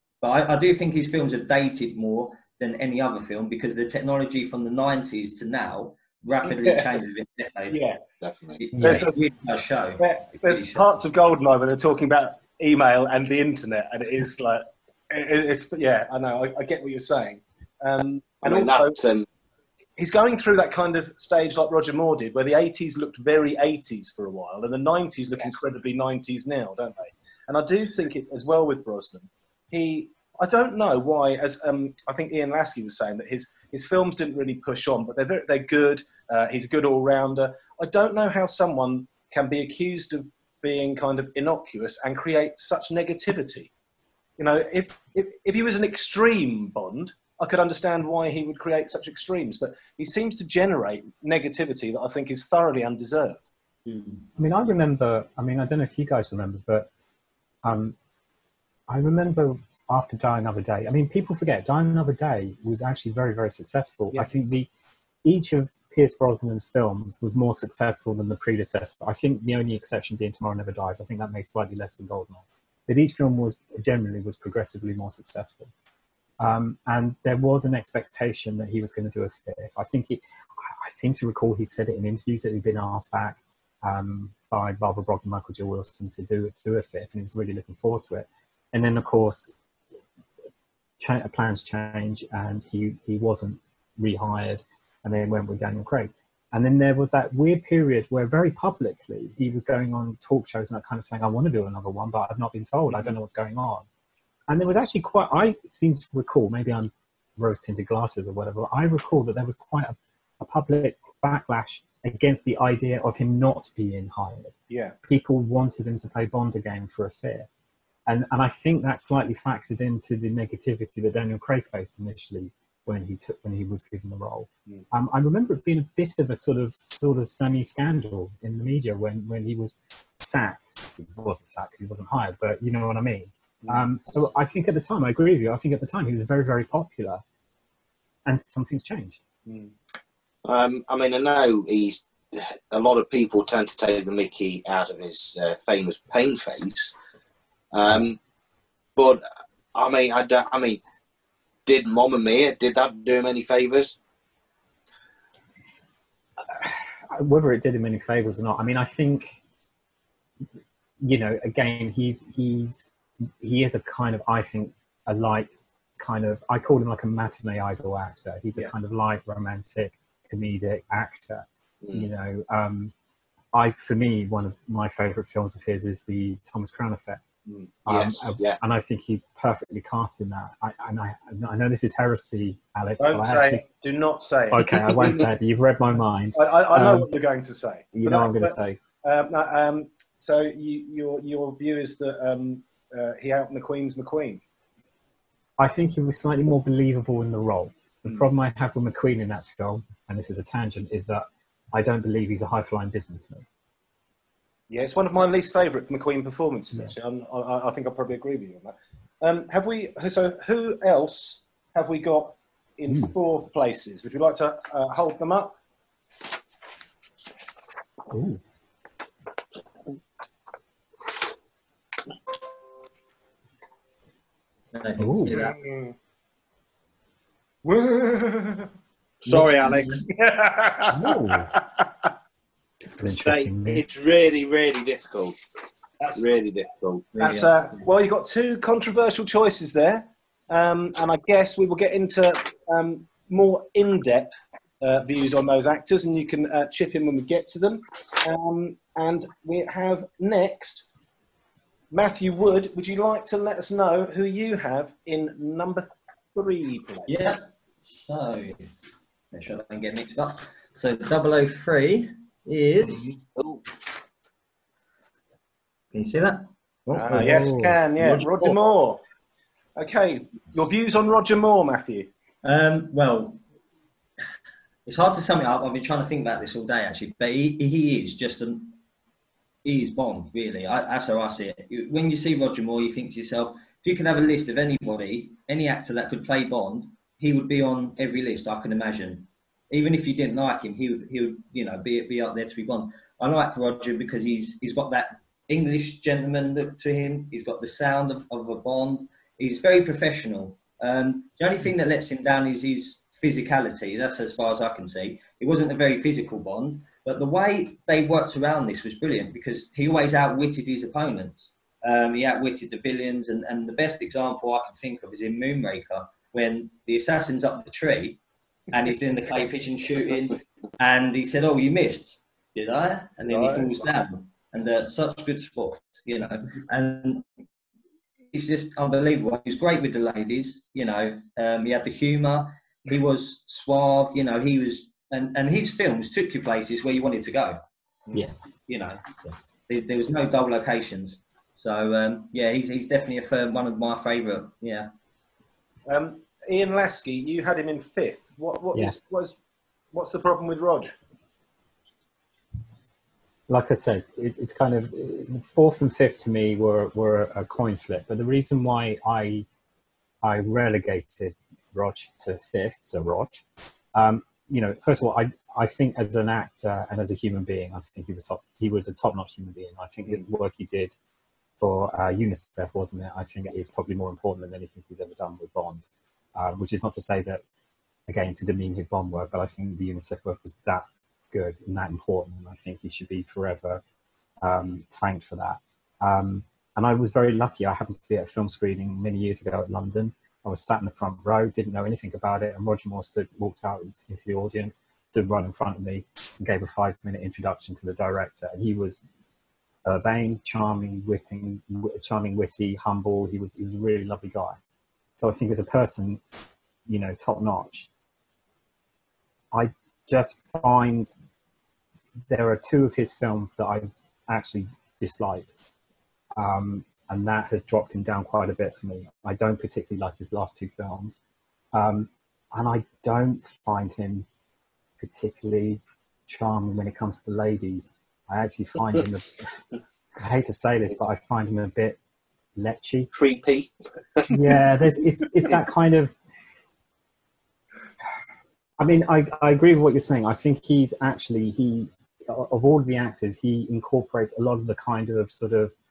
but I, I do think his films are dated more than any other film because the technology from the '90s to now rapidly Yeah. changes in a decade. yeah. definitely. It, Yes. it really does show. There- there's parts of Goldeneye where they're talking about email and the internet, and it is like, it, it's yeah, I know, I, I get what you're saying. Um, I and mean, also, that's um, he's going through that kind of stage like Roger Moore did, where the 80s looked very 80s for a while, and the 90s look incredibly 90s now, don't they? And I do think it as well with Brosnan. He, I don't know why, as um, I think Ian Lasky was saying, that his his films didn't really push on, but they're very, they're good. Uh, he's a good all rounder. I don't know how someone can be accused of being kind of innocuous and create such negativity. You know, if, if, if he was an extreme Bond, I could understand why he would create such extremes, but he seems to generate negativity that I think is thoroughly undeserved. I mean, I remember. I mean, I don't know if you guys remember, but um, I remember after Die Another Day. I mean, people forget Die Another Day was actually very, very successful. Yeah. I think the each of Pierce Brosnan's films was more successful than the predecessor. I think the only exception being Tomorrow Never Dies. I think that made slightly less than Goldeneye, but each film was generally was progressively more successful. Um, and there was an expectation that he was going to do a fifth. I think he, I- I seem to recall he said it in interviews that he'd been asked back um, by Barbara Brock and Michael G. Wilson to do to do a fifth, and he was really looking forward to it. And then, of course, cha- plans change, and he he wasn't rehired, and then went with Daniel Craig. And then there was that weird period where, very publicly, he was going on talk shows and that kind of saying, "I want to do another one, but I've not been told. I don't know what's going on." And there was actually quite. I seem to recall, maybe I'm rose tinted glasses or whatever. I recall that there was quite a, a public backlash against the idea of him not being hired Yeah. people wanted him to play Bond again for a fifth. And, and I think that slightly factored into the negativity that Daniel Craig faced initially when he took when he was given the role. Mm. Um, I remember it being a bit of a sort of sort of semi scandal in the media when, when he was sacked. He wasn't sacked; he wasn't hired, but you know what I mean. Mm. Um, so I think at the time, I agree with you. I think at the time he was very very popular, and something's changed. Mm. Um, I mean, I know he's. A lot of people tend to take the Mickey out of his uh, famous pain face, um, but I mean, I, I mean, did Mamma Mia did that do him any favors? whether it did him any favors or not. I mean, I think, you know, again, he's he's he is a kind of I think a light kind of I call him like a matinee idol actor. He's a Yeah. kind of light romantic comedic actor. Mm. You know, um, I, for me, one of my favourite films of his is the Thomas Crown Effect. Mm. Um, Yes, yeah. and I think he's perfectly cast in that. I, and I, I know this is heresy, Alex, Don't say actually. Do not say it. okay, I won't say it. You've read my mind. I, I, I know Um, what you're going to say. You know what I'm going to say. Um, um, so you, your your view is that um, uh, he out McQueen's McQueen. I think he was slightly more believable in the role. The Mm. problem I have with McQueen in that film, and this is a tangent, is that I don't believe he's a high flying businessman. Yeah, it's one of my least favourite McQueen performances. Yeah. Actually, I'm, I, I think I'll probably agree with you on that. Um, have we? So, who else have we got in Hmm. fourth places? Would you like to uh, hold them up? Ooh. Ooh. see that. Mm. Woo. Sorry, Alex. Ooh. It's an interesting it's really, really difficult. That's, Really difficult. Really that's uh, well, you've got two controversial choices there, um, and I guess we will get into um, more in-depth uh, views on those actors, and you can uh, chip in when we get to them. Um, and we have next Matthew Wood. Would you like to let us know who you have in number three? Place? Yeah. So, make sure I don't get mixed up. So, 003 is. Oh, Can you see that? Oh, Ah, yes, can yeah, Roger Roger, Moore. Okay, your views on Roger Moore, Matthew? Um, well, it's hard to sum it up. I've been trying to think about this all day, actually. But he, he is just an he is Bond, really. I, that's how I see it. When you see Roger Moore, you think to yourself, if you could have a list of anybody, any actor that could play Bond, he would be on every list. I can imagine. Even if you didn't like him, he would he would you know be be up there to be Bond. I like Roger because he's he's got that English gentleman look to him. He's got the sound of, of a Bond. He's very professional. Um, the only thing that lets him down is his physicality. That's as far as I can see. It wasn't a very physical Bond, but the way they worked around this was brilliant because he always outwitted his opponents. Um, he outwitted the villains, and, and the best example I can think of is in Moonraker when the assassin's up the tree and he's doing the clay pigeon shooting, and he said, "Oh, you missed, did I?" And then Right. he falls down, and uh, such good sport, you know. And it's just unbelievable. He was great with the ladies, you know. Um, he had the humour. He was suave, you know. He was, and, and his films took you places where you wanted to go. Yes. You know, there, there was no dull locations. So um, yeah, he's he's definitely a firm, one of my favourite. Yeah. Um, Ian Lasky, you had him in fifth. What what Yeah. is- what's what's the problem with Rod? like I said, it, it's kind of fourth and fifth to me were, were a coin flip. But the reason why I I relegated Rod to fifth, so Rod, um, you know, first of all, I I think as an actor and as a human being, I think he was top. He was a top-notch human being. I think the work he did for uh, UNICEF, wasn't it? I think it's probably more important than anything he's ever done with Bond. Um, which is not to say that, again, to demean his Bond work, but I think the UNICEF work was that good and that important. And I think he should be forever um, thanked for that. Um, and I was very lucky. I happened to be at a film screening many years ago at London. I was sat in the front row, didn't know anything about it, and Roger Moore stood, walked out into the audience, stood right in front of me, and gave a five-minute introduction to the director. And he was urbane, charming, witty, charming, witty, humble. He was he was a really lovely guy. So I think as a person, you know, top notch. I just find there are two of his films that I actually dislike, um, and that has dropped him down quite a bit for me. I don't particularly like his last two films, um, and I don't find him particularly charming when it comes to the ladies. I actually find him. A, I hate to say this, but I find him a bit lechy creepy. yeah, there's it's it's that kind of. I mean, I, I agree with what you're saying. I think he's actually he of all the actors, he incorporates a lot of the kind of sort of